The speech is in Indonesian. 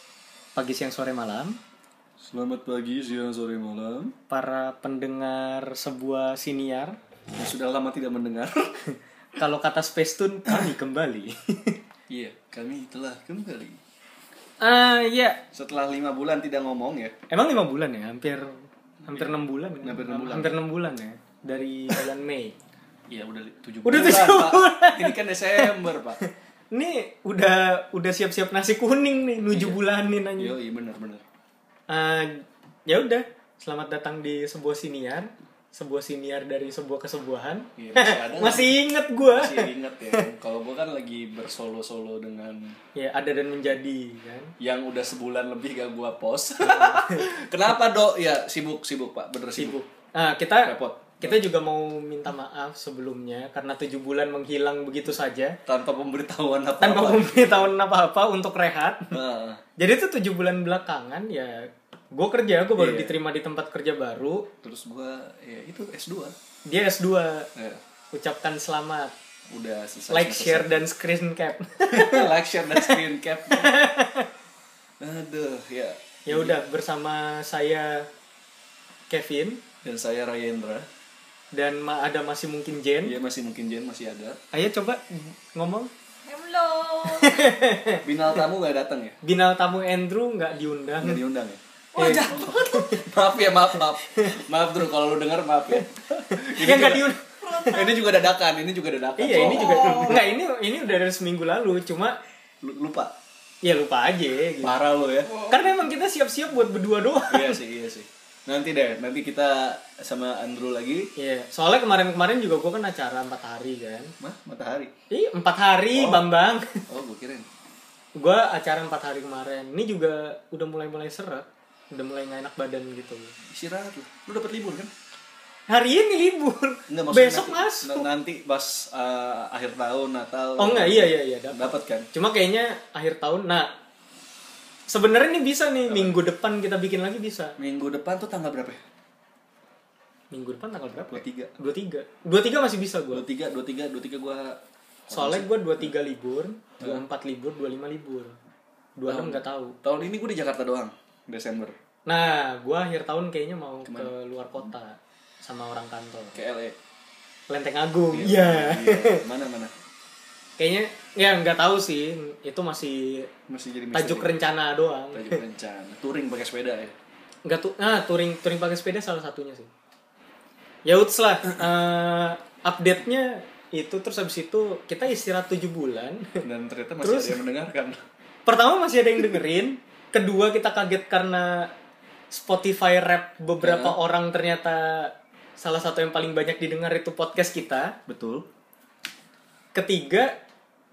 pagi, siang, sore, malam Selamat pagi, siang, sore, malam. Para pendengar sebuah siniar Yang sudah lama tidak mendengar. Kalau kata Space Tune, kami kembali Iya, kami telah kembali. Ah ya, Setelah lima bulan tidak ngomong ya. emang lima bulan ya? Hampir hampir enam bulan ya? Hampir enam bulan. Hampir enam bulan ya? Dari bulan Mei Iya, udah li- tujuh Udah bulan. tujuh Pak. bulan. Ini kan Desember, Pak. Ini udah udah siap-siap nasi kuning nih, nuju bulanin aja Yo, iya benar-benar. Ah, ya udah, selamat datang di sebuah siniar, sebuah siniar dari sebuah kesebuahan. Iya, masih ada. Masih inget gua. Masih ingat ya. Kalau gue kan lagi bersolo-solo dengan Ya, ada dan menjadi kan. yang udah sebulan lebih gak gua post. Kenapa, Dok? Ya, sibuk, sibuk, Pak. Bener sibuk. Nah, kita Repot. kita juga mau minta maaf sebelumnya karena tujuh bulan menghilang begitu saja Tanpa pemberitahuan apa. tanpa pemberitahuan apa-apa untuk rehat. Nah, Jadi itu tujuh bulan belakangan ya gue kerja, gue baru Iya. diterima di tempat kerja baru. terus gua ya itu S2. Dia S2, Ya, ucapkan selamat. udah selesai. Like, semester share, dan screen cap. like share dan screen cap aduh ya ya udah, bersama saya Kevin dan saya Rayendra dan ma- ada masih mungkin Jen. dia masih mungkin Jen masih ada Ayo coba ngomong. Hello. binal tamu gak datang ya Binal tamu Andrew nggak diundang. nggak diundang ya Eh, maaf ya maaf maaf maaf Drew kalau lu denger maaf ya ya nggak diundang. ini juga dadakan ini juga dadakan Iya So, ini juga Oh. nggak ini ini udah dari seminggu lalu cuma lu- lupa ya lupa aja gitu. parah lo ya Karena emang kita siap-siap buat berdua doang. iya sih iya sih nanti deh nanti kita sama Andrew lagi Iya, soalnya kemarin-kemarin juga gue kan acara empat hari kan. mah matahari Ih empat hari Bambang. oh gue kirain gue acara empat hari kemarin. Ini juga udah mulai-mulai seret, udah mulai nggak enak badan gitu. istirahat lu lu dapat libur kan Hari ini libur, Nggak, maksudnya besok nanti, masuk. nanti pas eh, akhir tahun Natal Oh enggak, iya iya iya. dapat. dapat kan Cuma kayaknya akhir tahun. Nah, sebenarnya ini bisa nih minggu depan kita bikin lagi bisa. Minggu depan tuh tanggal berapa ya? Minggu depan tanggal berapa? 23 23 23 masih bisa gue 23, 23, 23 gua Soalnya gue 23 libur 24 libur 25 libur 26 nggak Iya. tahu Tahun ini gua di Jakarta doang Desember Nah gue akhir tahun kayaknya mau ke luar kota Sama orang kantor Ke LA Lenteng Agung Iya Iya, Mana-mana Kayaknya ya nggak tahu sih Itu masih Iya. Masih jadi misteri. tajuk rencana doang Tajuk rencana Touring pakai sepeda ya nggak tuh nah touring touring pakai sepeda salah satunya sih ya uts lah eh, update nya itu terus habis itu kita istirahat 7 bulan Dan ternyata masih ada yang mendengarkan Pertama masih ada yang dengerin, kedua kita kaget karena Spotify rap beberapa orang ternyata salah satu yang paling banyak didengar itu podcast kita. Betul Ketiga